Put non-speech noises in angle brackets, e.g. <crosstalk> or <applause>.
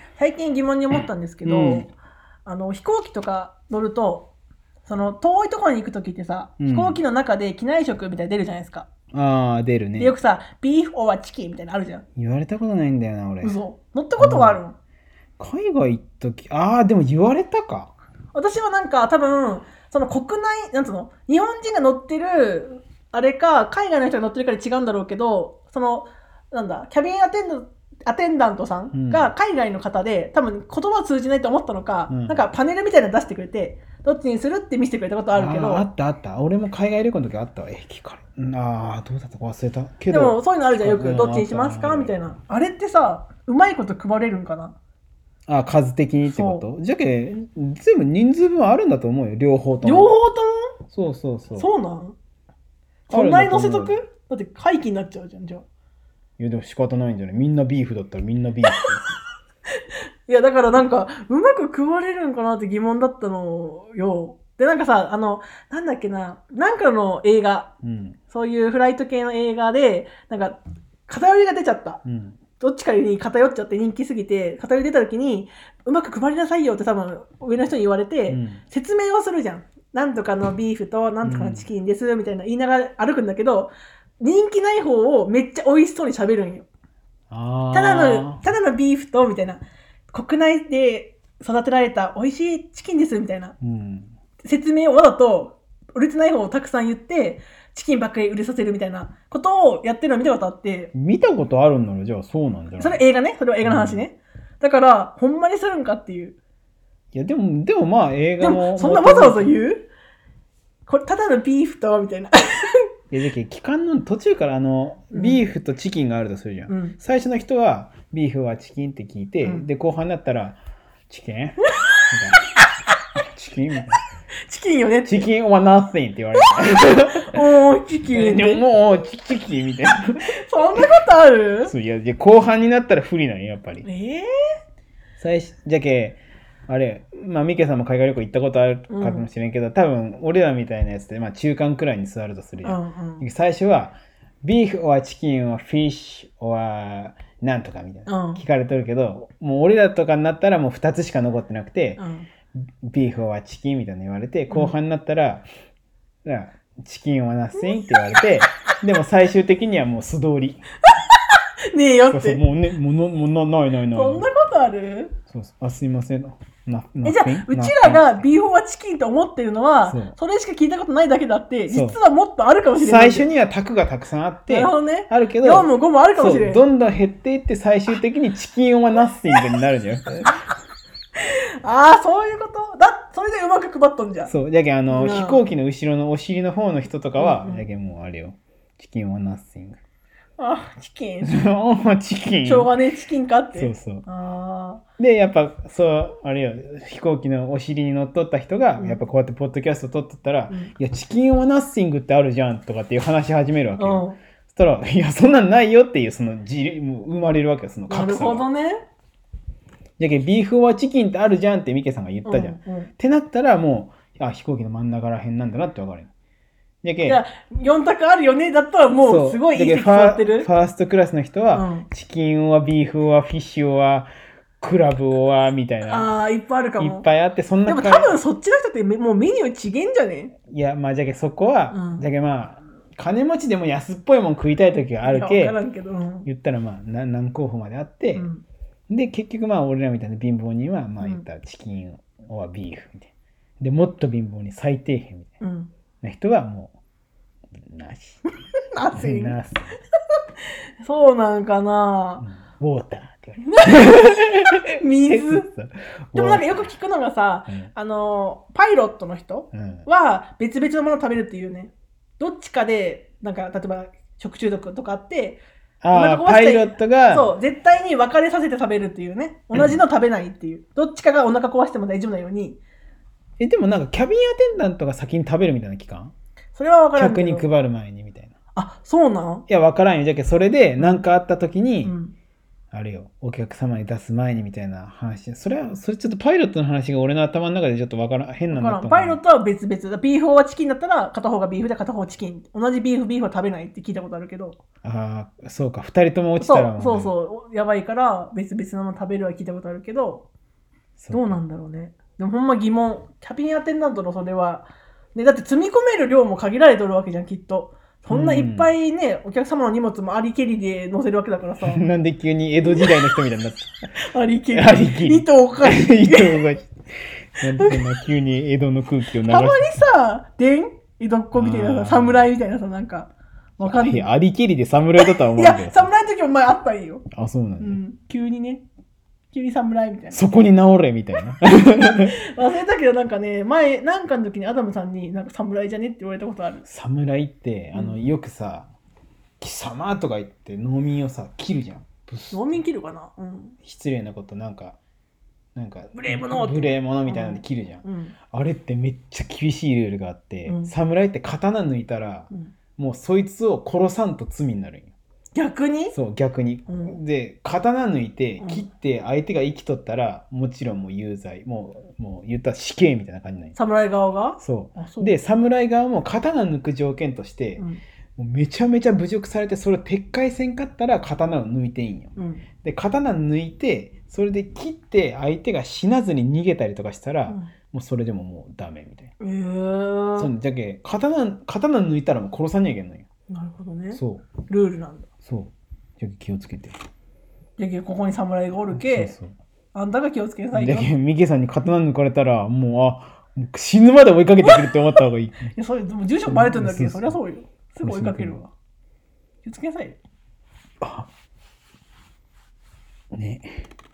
最近疑問に思ったんですけど、うんあの飛行機とか乗ると、その遠いところに行くときってさ、うん飛行機の中で機内食みたいなの出るじゃないですか。ああ、出るでねよ。くさ、ビーフオアチキンみたいなのあるじゃん。言われたことないんだよな、俺。嘘。乗ったことはあるの。海外行った時、ああ、でも言われたか。私はなんか多分、その国内、なんつうの、日本人が乗ってる、あれか、海外の人が乗ってるから違うんだろうけど、その、なんだ、キャビンアテンド、アテンダントさんうが海外の方で、多分言葉通じないと思ったのか、うんなんかパネルみたいなの出してくれて、どっちにするって見せてくれたことあるけあーあど、ったあった。俺も海外旅行の時あったわ。え、聞かれ。うんああ、どうだったか忘れた。けでもど、そういうのあるじゃん、よく、うんどっちにしますあかったみたいな。あれってさ、うまいこと配れるんかなあー数的にってことじゃけ、全部人数分あるんだと思うよ、両方と両も。方とそうそうそう。もそうなんあるそんんだなにと乗思うせとくだって回帰になっちゃうじゃん、じゃあ。いや、でも仕方ないんじゃないみんなビーフだったらみんなビーフ。いや、だからなんか、うまく食われるんかなって疑問だったのよ。で、なんかさ、あの、なんだっけな、なんかの映画、うん。そういうフライト系の映画で、なんか、偏りが出ちゃった。うん。どっちかに偏っちゃって人気すぎて、偏り出た時に、うまく配りなさいよって多分、上の人に言われて、うん説明をするじゃん。なんとかのビーフと、なんとかのチキンです、みたいな言いながら歩くんだけど、人気ない方をめっちゃ美味しそうに喋るんよ。ああ。ただの、ただのビーフと、みたいな。国内で育てられた美味しいチキンです、みたいな。うん。説明をわざと、売れてない方をたくさん言って、チキンばっかり売れさせるみたいなことをやってるのを見たことあって、見たことあるんなら、じゃあそうなんじゃないそれ映画ね。それは映画の話ね。だから、ほんまにするんかっていう。いや、でも、でもまあ映で画の。も、そんなわざわざ言うこれ、ただのビーフと、みたい <laughs> な。いや、じゃけ、期間の途中からあの、うんビーフとチキンがあるとするじゃん。うん最初の人は、ビーフはチキンって聞いて、うんで、後半になったら、チキンみたいな。 <laughs> チキンみたいな。チキンよねって。チキンはナッシンって言われおー、チキンて。ね。でももう、チチキンみたいな。そんなことあるそういや、で後半になったら不利なんよ、やっぱり。え最初じゃけあれまあミケさんも海外旅行行ったことあるかもしれんけど、多分俺らみたいなやつで、まあ、中間くらいに座るとするぇ、やん、うんうん。最初はビーフ or チキン or フィッシュ or なんとかみたいな、うん聞かれとるけどもう俺らとかになったらもう2つしか残ってなくてう、んビーフ or チキンみたいなの言われて後半になったら、なチキンはナッシンって言わ <laughs> れてでも最終的にはもう素通りねえよそうっそうて。もうねもうなもうなないないないそんなことあるそうそうあすいませんなえなじゃあうちらがビーフォアチキンと思ってるのはそうそれしか聞いたことないだけだってそう実はもっとあるかもしれない最初には卓がたくさんあってなるほどねあるけど4も5もあるかもしれそうないどんどん減っていって最終的にチキンはナッシングになるじゃんああそういうことだそれでうまく配っとんじゃんそうじゃけんあの、うん飛行機の後ろのお尻の方の人とかは、うんうんじゃけんもうあれよチキンはナッシングあーチキン <laughs> おーチキンしょうがねえチキンかってそうそうあでやっぱそうあれよ飛行機のお尻に乗っとった人が、うんやっぱこうやってポッドキャスト撮っとったら、うんいやチキンはナッシングってあるじゃんとかっていう話し始めるわけよ、あうんそしたら「いやそんなんないよ」っていうそのじもう生まれるわけよそのな格る差ほがどねじゃけビーフはチキンってあるじゃんってミケさんが言ったじゃん、っうんうんてなったらもうあ飛行機の真ん中らへんなんだなってわかるじゃけじゃあ4択あるよねだったらそもうすごいいいじゃ席けファ座ーってるファーストクラスの人は、うんチキンはビーフはフィッシュはクラブはみたいなああいっぱいあるかいもっぱいあってそんでなもか多分そっちの人ってめもうメニューちげんじゃねいやまあじゃけそこは、うんじゃけまあ金持ちでも安っぽいもん食いたい時があるいやけわからんけどうん言ったらまあな何候補まであって、うんで結局まあ俺らみたいな貧乏人はまあうん言ったらチキンはビーフみたいなでもっと貧乏に最底辺みたういんな人はもうなしなぜ <laughs> なしそうなんかなウォーターって言われて水でもなんかよよく聞くのがさく、うんあのパイロットの人うんは別々のものを食べるっていうねどっちかでなんか例えば食中毒とかあってああお腹壊してパイロットがそう絶対に分かれさせて食べるっていうね同じの食べないっていう、どっちかがお腹壊しても大丈夫なようにえでもなんかキャビンアテンダントが先に食べるみたいな期間それは分からん客けにど配る前にみたいないあそうなん、やわからんよじゃけそれで何かあった時に、うん、あるよお客様に出す前にみたいな話それはそれちょっとパイロットの話が俺の頭の中でちょっとわからん変なだんだからと思うパイロットは別々だビーフはチキンだったら片方がビーフで片方チキン同じビーフビーフは食べないって聞いたことあるけどああそうか2人とも落ちたそらうそううそうやばいから別々のもの食べるは聞いたことあるけどそどうなんだろうねでもほんま疑問キャビンアテンダントのそれは、ね、だって積み込める量も限られとるわけじゃんきっとそんないっぱいね、お客様の荷物もありけりで載せるわけだからさなんで急に江戸時代の人みたいになったありけり <laughs> ありきり糸おかしい <laughs> いいと思いますなんでそんな急に江戸の空気を流たまにしさ、でん江戸っ子みたいなあーさ、侍みたいなさ、なんか、わかんない。てありきりで侍だとは思ういんだや、よ侍の時も前あったんよ。あそうなうんだ、ん、急にね。急に侍みたいな。そこに治れみたい <laughs> な忘れたけど、なんかね、前、なんかの時にアダムさんに、なんか侍じゃねって言われたことある。侍ってあの、うんよくさ「貴様」とか言って農民をさ切るじゃんブス農民切るかなうん。失礼なことなんかなんか無礼者って無礼者みたいなので切るじゃん、うん。あれってめっちゃ厳しいルールがあって、うん侍って刀抜いたらうん、もうそいつを殺さんと罪になるんよ逆にそう逆に、うんで刀抜いてうん切って相手が生きとったらもちろんもう有罪もうもう言ったら死刑みたいな感じなんよ侍側がそあ、そうう。で侍側も刀抜く条件としてう、ん、もうめちゃめちゃ侮辱されてそれを撤回せんかったら刀を抜いていいんようん。で刀抜いてそれで切って相手が死なずに逃げたりとかしたら、もうそれでももうダメみたいえな、ー、そうじゃけ刀刀抜いたらもう殺さにゃいけんのよなるほどね。そうルールなんだ。そうじゃけ気をつけてじゃけここに侍がおるけ、そうそうあんたが気をつけなさいだよ。けどミケさんに刀抜かれたらもうあもう死ぬまで追いかけてくるって思った方がいいいや、それ、でも住所バレてんだけど、そそうりゃそうそそうよ。すぐ追いかけるわ。気をつけなさいよ。ね